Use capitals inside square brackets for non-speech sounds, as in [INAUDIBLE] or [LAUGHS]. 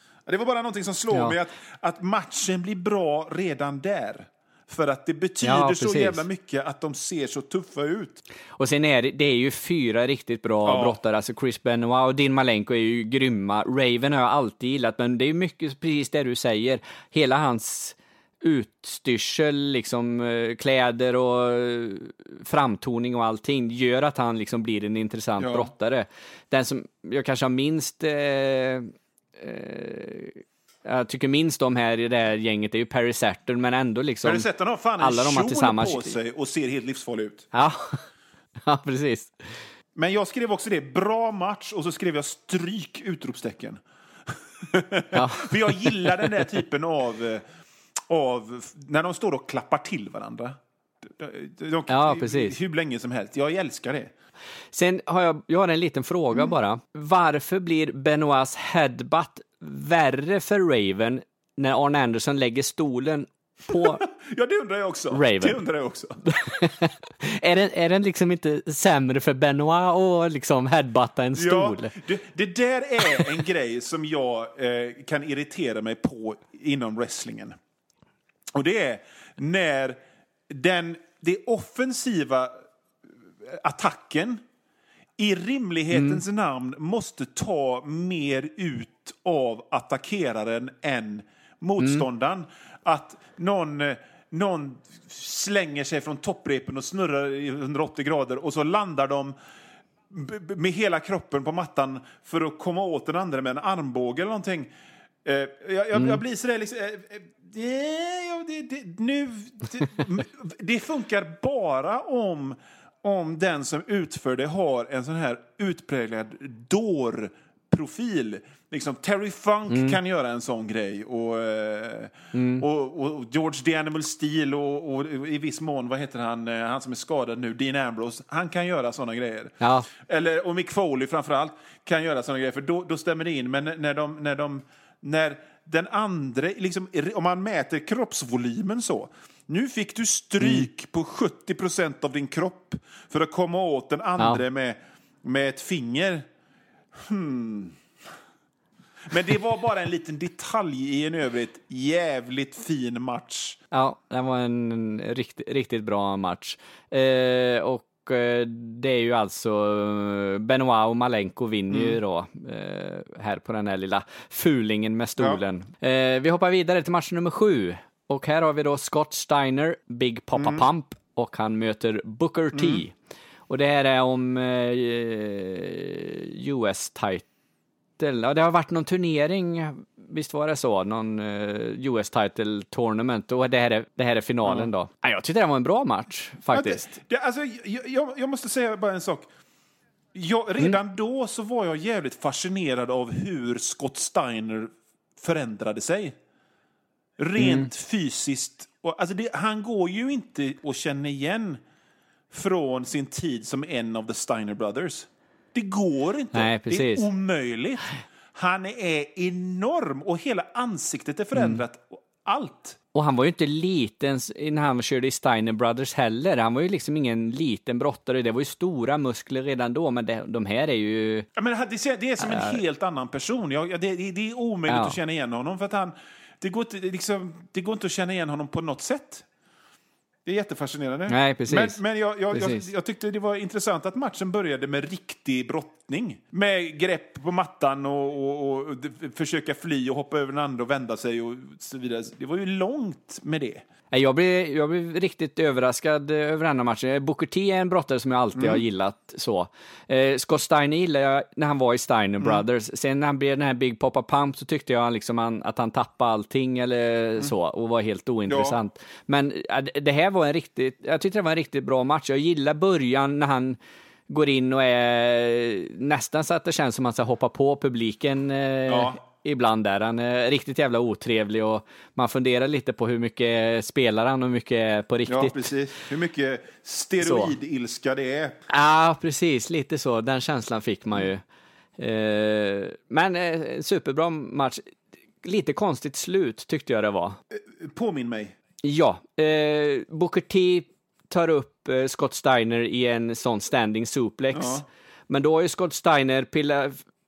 Det var bara någonting som slår Ja. mig, att, att matchen blir bra redan där. För att det betyder Ja, så jävla mycket att de ser så tuffa ut. Och sen är det, det är ju fyra riktigt bra Ja. brottare, alltså Chris Benoit och Dean Malenko är ju grymma. Raven har jag alltid gillat, men det är mycket precis det du säger. Hela hans utstyrsel, liksom eh, kläder och eh, framtoning och allting gör att han liksom blir en intressant Ja. brottare. Den som jag kanske har minst eh, jag tycker minst om här i det här gänget är ju Perry Saturn, men ändå liksom... Du sett har fan en alla de tillsammans- på sig och ser helt livsfarlig ut. Ja, [LAUGHS] ja precis. Men jag skrev också det, bra match, och så skrev jag stryk! utropstecken. [LAUGHS] Ja. För jag gillar den där typen av, eh, av när de står och klappar till varandra. De, de, Ja, precis. Hur länge som helst. Jag älskar det. Sen har jag, jag har en liten fråga bara. Varför blir Benoits headbutt värre för Raven när Arne Anderson lägger stolen på... [LAUGHS] Ja, det undrar jag också. Raven. Det undrar jag också. [LAUGHS] är, den, är den liksom inte sämre för Benoit att liksom headbutta en stol? Ja, det, det där är en [LAUGHS] grej som jag eh, kan irritera mig på inom wrestlingen. Och det är när den, det offensiva attacken i rimlighetens namn måste ta mer ut av attackeraren än motståndaren. Att någon, någon slänger sig från topprepen och snurrar i 180 grader och så landar de med hela kroppen på mattan för att komma åt den andra med en armbåge eller någonting. Eh, jag, jag, jag blir sådär liksom... Eh, eh, det, det, det, nu, det, det funkar bara om, om den som utför det har en sån här utpräglad dår-profil. Liksom, Terry Funk kan göra en sån grej. Och, eh, och, och George the Animal Steel och, och i viss mån, vad heter han, eh, han som är skadad nu, Dean Ambrose. Han kan göra såna grejer. Ja. Eller, och Mick Foley framförallt kan göra såna grejer, för då, då stämmer det in. Men när de, när de, när den andra, liksom, om man mäter kroppsvolymen så. Nu fick du stryk på 70 procent av din kropp för att komma åt den andra Ja. med, med ett finger. Hmm. Men det var bara en liten detalj i en övrigt jävligt fin match. Ja, det var en riktigt, riktigt bra match. Eh, och eh, det är ju alltså eh, Benoit och Malenko vinner ju Mm. då eh, här på den här lilla fulingen med stolen. Eh, vi hoppar vidare till match nummer sju. Och här har vi då Scott Steiner, Big Papa Mm. Pump och han möter Booker T. Och det här är om eh, US title. Ja, det har varit någon turnering visst var det så? Någon uh, US title tournament och det här är, det här är finalen då. Ja, jag tyckte det var en bra match faktiskt. Ja, det, det, alltså, jag, jag, jag, måste säga bara en sak. Jag, redan mm. då så var jag jävligt fascinerad av hur Scott Steiner förändrade sig. Rent mm. fysiskt. Och, alltså det, han går ju inte att känna igen från sin tid som en av the Steiner Brothers. Det går inte. Nej, det är omöjligt. Han är enorm och hela ansiktet är förändrat. Mm. Allt. Och han var ju inte liten när han körde i Steiner Brothers heller. Han var ju liksom ingen liten brottare. Det var ju stora muskler redan då, men det, de här är ju... Ja, men det, det är som en äh... helt annan person. Jag, det, det, är omöjligt ja. att känna igen honom för att han... Det går, inte, liksom, det går inte att känna igen honom på något sätt. Det är jättefascinerande. Nej, precis. Men, men jag, jag, precis. Jag, jag, tyckte det var intressant att matchen började med riktig brottning. Med grepp på mattan och, och, och, och försöka fly och hoppa över den andra och vända sig och så vidare. Det var ju långt med det. Jag blev, jag blev riktigt överraskad över den här matchen. Booker T är en brottare som jag alltid mm. har gillat. så. Eh, Scott Steiner gillade jag när han var i Steiner mm. Brothers. Sen när han blev den här Big Poppa Pump så tyckte jag liksom han, att han tappade allting eller mm. så och var helt ointressant. Ja. Men det här var en riktigt, jag tyckte det var en riktigt bra match. Jag gillar början när han går in och är nästan så att det känns som att han ska hoppa på publiken. Eh, ja ibland där. Han är riktigt jävla otrevlig och man funderar lite på hur mycket spelar han och hur mycket på riktigt. Ja, precis. Hur mycket steroidilska det är. Ja, precis. Lite så. Den känslan fick man ju. Eh, men eh, superbra match. Lite konstigt slut tyckte jag det var. Eh, påminn mig. Ja. Booker T tar upp Scott Steiner i en sån standing suplex. Ja. Men då har ju Scott Steiner pillat